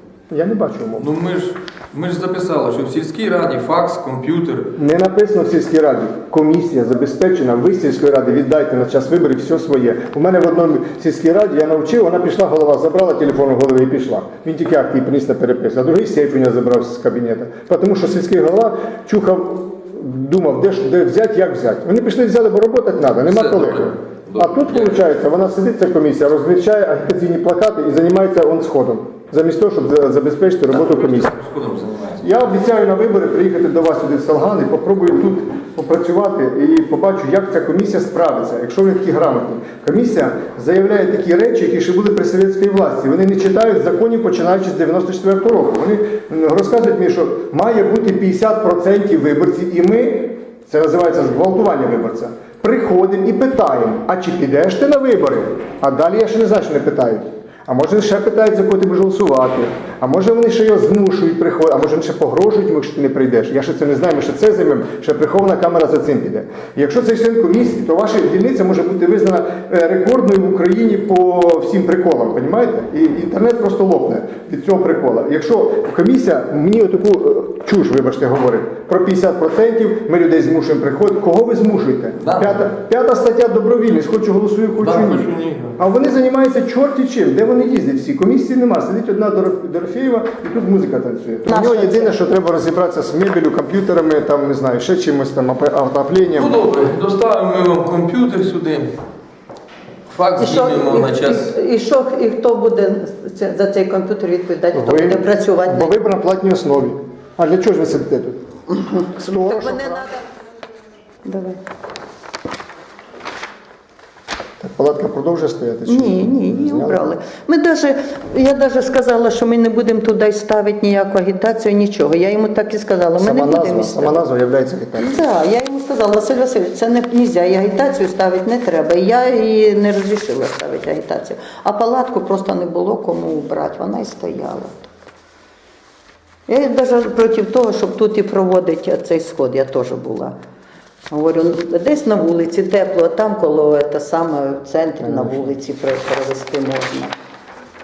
Я не бачу умов. Ну ми ж ми ж записали, що в сільській раді факс, комп'ютер. Не написано в сільській раді. Комісія забезпечена. Ви з сільської ради віддайте на час виборів все своє. У мене в одному сільській раді я навчив, вона пішла, голова забрала телефон у голови і пішла. Він тільки акт приніс на переписку, а другий сейф у нього забрав з кабінету. Тому що сільський голова чухав думав, де, ж- де взяти, як взяти. Вони пішли взяли, бо роботи треба, нема Все, коли. добре. А тут, виходить, вона сидить, ця комісія, розміщає агітаційні плакати і займається он сходом, замість того, щоб забезпечити роботу комісії. Я обіцяю на вибори приїхати до вас сюди в Салган і попробую тут попрацювати і побачу, як ця комісія справиться, якщо вони такі грамотні. Комісія заявляє такі речі, які ще були при совєтській власті. Вони не читають законів, починаючи з 94-го року. Вони розказують мені, що має бути 50% виборців, і ми, це називається зґвалтування виборця, приходимо і питаємо, а чи підеш ти на вибори? А далі я ще не знаю, що не питають. А може ще питають, за кого ти будеш голосувати. А може вони ще його змушують приходити, а може вони ще погрожують якщо ти не прийдеш. Я ще це не знаю, ми ще це займемо, ще прихована камера за цим піде. І якщо цей член комісії, то ваша дільниця може бути визнана е, рекордною в Україні по всім приколам, розумієте? І інтернет просто лопне від цього прикола. Якщо комісія мені отаку е, чуш, вибачте, говорить про 50%, ми людей змушуємо приходити. Кого ви змушуєте? П'ята, п'ята стаття добровільність, хочу голосую, хочу ні. А вони займаються чорті чим. Де вони їздять всі? Комісії нема. Сидить одна Дороф- Дорофєєва і тут музика танцює. Наша нього єдине, що треба розібратися з мебелю, комп'ютерами, там не знаю, ще чимось там апе- Ну отопленням. добре, доставимо ми вам комп'ютер сюди. Що, знімемо на час. і, і, що, і хто буде це- за цей комп'ютер відповідати, хто буде працювати? бо ви на платній основі. А для чого ж ви сидите тут? Сторож, Так мене треба. Давай. Так, палатка продовжує стояти? чи Ні, ні, Зняли? убрали. Ми даже, я навіть сказала, що ми не будемо туди ставити ніяку агітацію, нічого. Я йому так і сказала. Ми Сама не будемо назва, сама ставити. назва являється агітацією. Так, я йому сказала, Василь Васильович, це не можна, і агітацію ставити не треба. І я її не розрішила ставити агітацію. А палатку просто не було кому убрати, вона і стояла. Я навіть проти того, щоб тут і проводити цей сход, я теж була. Говорю, ну, десь на вулиці тепло, а там коло та саме в центрі на вулиці перевести можна.